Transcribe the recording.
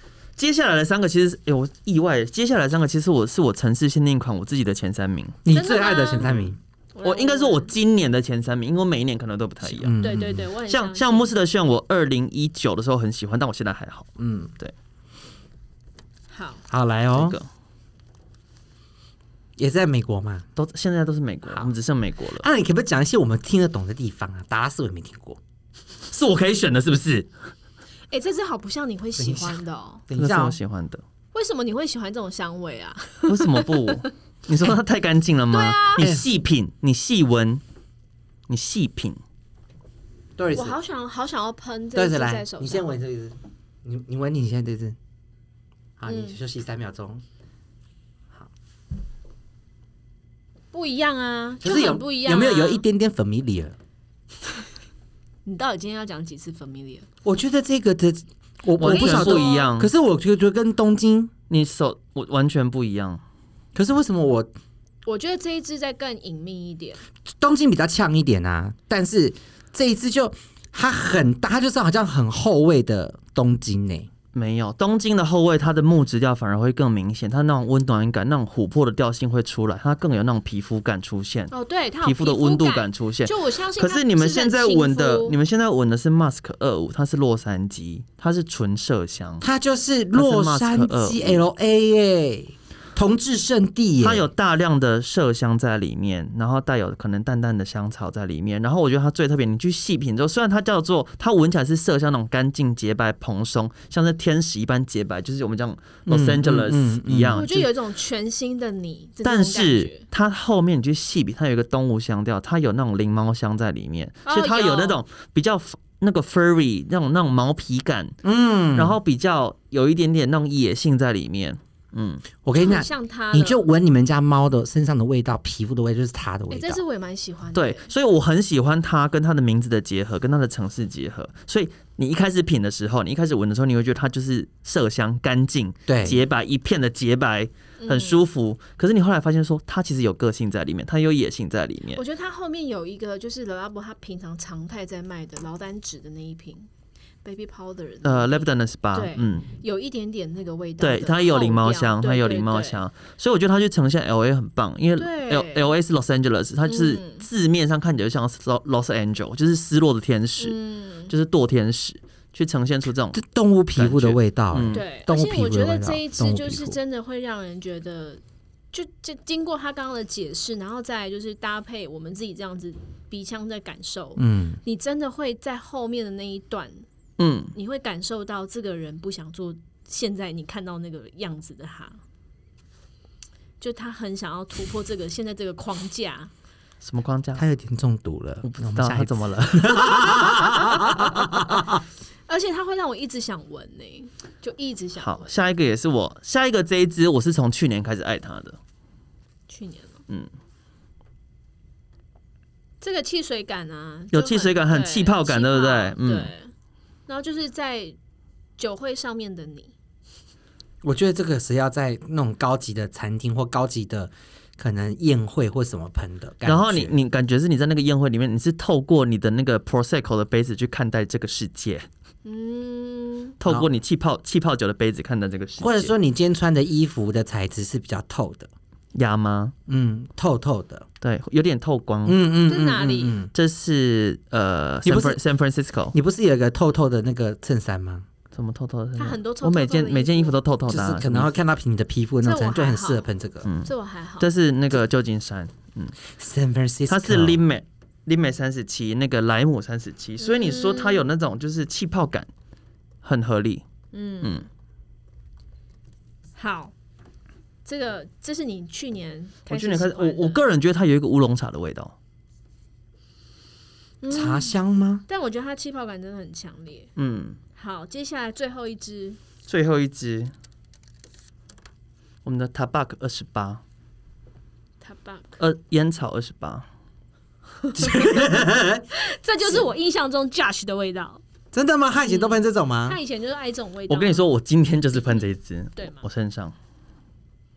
接下来的三个，其实哎有、我意外。接下来三个其实我是我城市限定款我自己的前三名，你真的最爱的吗前三名，来我应该说我今年的前三名，因为我每一年可能都不太一样。嗯，对对对，我很像相像信慕斯的炫，我二零一九的时候很喜欢，但我现在还好。嗯，好，好来这哦，个也是在美国嘛。都现在都是美国，我们只剩美国了，啊，你可不可以讲一些我们听得懂的地方啊？达拉斯我也没听过。是我可以选的，是不是？哎，这支好不像你会喜欢的哦。这等一个是下、我哦，喜 欢的，为什么你会喜欢这种香味啊？为什么不？你说它太干净了吗？啊你细品，你细闻，你细品。多我好想好想要喷这一支在来手，上。你先闻这一支，你你闻你现在这支。好，嗯你休息三秒钟。不一样啊，可就是有很不一样啊。有没有有一点点粉米里了？你到底今天要讲几次 familiar？我觉得这个的，我我完不全晓不得。一样可，是我觉得跟东京，你手我完全不一样。可是为什么我我觉得这一支再更隐秘一点，东京比较呛一点啊，但是这一支就它很大，它就是好像很后味的东京呢、没有东京的后味，它的木质调反而会更明显，它那种温暖感、那种琥珀的调性会出来，它更有那种皮肤感出现，哦，对，它有皮肤的温度感感。出现。就我相信它可不是是你们现在闻的很亲，肤你们现在闻的是 Mask 二五，它是洛杉矶，它是纯麝香，它就是洛杉矶 L A 耶、同志圣地耶、它有大量的麝香在里面，然后带有可能淡淡的香草在里面。然后我觉得它最特别，你去细品之后，虽然它叫做它闻起来是麝香那种干净、洁白、蓬松，像是天使一般洁白，就是我们讲 Los 嗯嗯 Angeles 嗯嗯一样。我就觉得有一种全新的你，这种但感是觉嗯它后面你去细比，它有一个动物香调，它有那种灵猫香在里面，哦所以它有有那种比较 f- 那个 furry 那种那种毛皮感，嗯，然后比较有一点点那种野性在里面。嗯，我跟你很讲，像它了，你就闻你们家猫的身上的味道、皮肤的味道，就是它的哎、味道。这支我也蛮喜欢的，对，所以我很喜欢它跟它的名字的结合，跟它的城市结合。所以你一开始品的时候，你一开始闻的时候，你会觉得它就是麝香、干净、对，洁白一片的洁白，嗯很舒服。可是你后来发现说，它其实有个性在里面，它有野性在里面我。觉得它后面有一个就是劳拉伯它平常常态在卖的劳丹纸的那一瓶 baby powder，呃 l e b d a 的 n 的 SPA，对嗯，有一点点那个味道的后对，调，它有灵猫香，对它有灵猫，香，所以我觉得它去呈现 L A 很棒，因为 L 对 L A 是 Los Angeles，它就是嗯字面上看起来就像是 Lo- Los Angel，就是失落的天对使，嗯，就是堕天使，去呈现出这种这动物皮肤的味道、嗯对，动而物且皮我肤的觉得味道这一支动物就皮是肤真的会让人觉得，就这经过他刚刚的解释，然后再来就是搭配我们自己这样子鼻腔在感受，嗯，你真的会在后面的那一段，嗯。你会感受到这个人不想做现在你看到那个样子的他。就他很想要突破这个现在这个框架，什么框架？它有点中毒了，我不知那们道下一它次怎么了。而且他会让我一直想闻呢、就一直想好，闻。下一个也是我，下一个这一支我是从去年开始爱它的，去年了，嗯，这个汽水感啊，有就汽水感很对气泡感对不对气泡嗯对。然后就是在酒会上面的你， 我觉得这个是要在那种高级的餐厅或高级的可能宴会或什么喷的感觉。然后你你感觉是你在那个宴会里面，你是透过你的那个 prosecco 的杯子去看待这个世界，嗯，透过你气泡气泡酒的杯子看待这个世界，或者说你今天穿的衣服的材质是比较透的，亚吗？嗯，透透的，对，有点透光。嗯嗯，这哪里嗯嗯嗯这是呃你，San 不是 Fran- San Francisco 你不是有一个透透的那个衬衫吗？怎么透透的？它很多透我透每透件的每衣件衣服服都透透就的啊、是可什能会么看到你的皮肤那种这我餐，就很还好适合喷这个。嗯这我还好。这是那个旧金山， San Francisco，它是 Limit Limit 三十七，那个莱姆三十嗯七，所以你说它有那种就是气泡感，很合理。好，这个这是你去年我开去始年开喜始，欢我的，我个人觉得它有一个乌龙茶的味道，嗯茶香吗？但我觉得它气泡感真的很强烈。嗯。好，接下来最后一支，最后一支，我们的 Tabac 二十八，它棒，呃，烟草二十八， 这就是我印象中 Josh 的味道。真的吗？他以前都喷这种吗嗯他？以前就是爱这种味道。啊我跟你，说，我今天就是喷这一支，对吗我身上。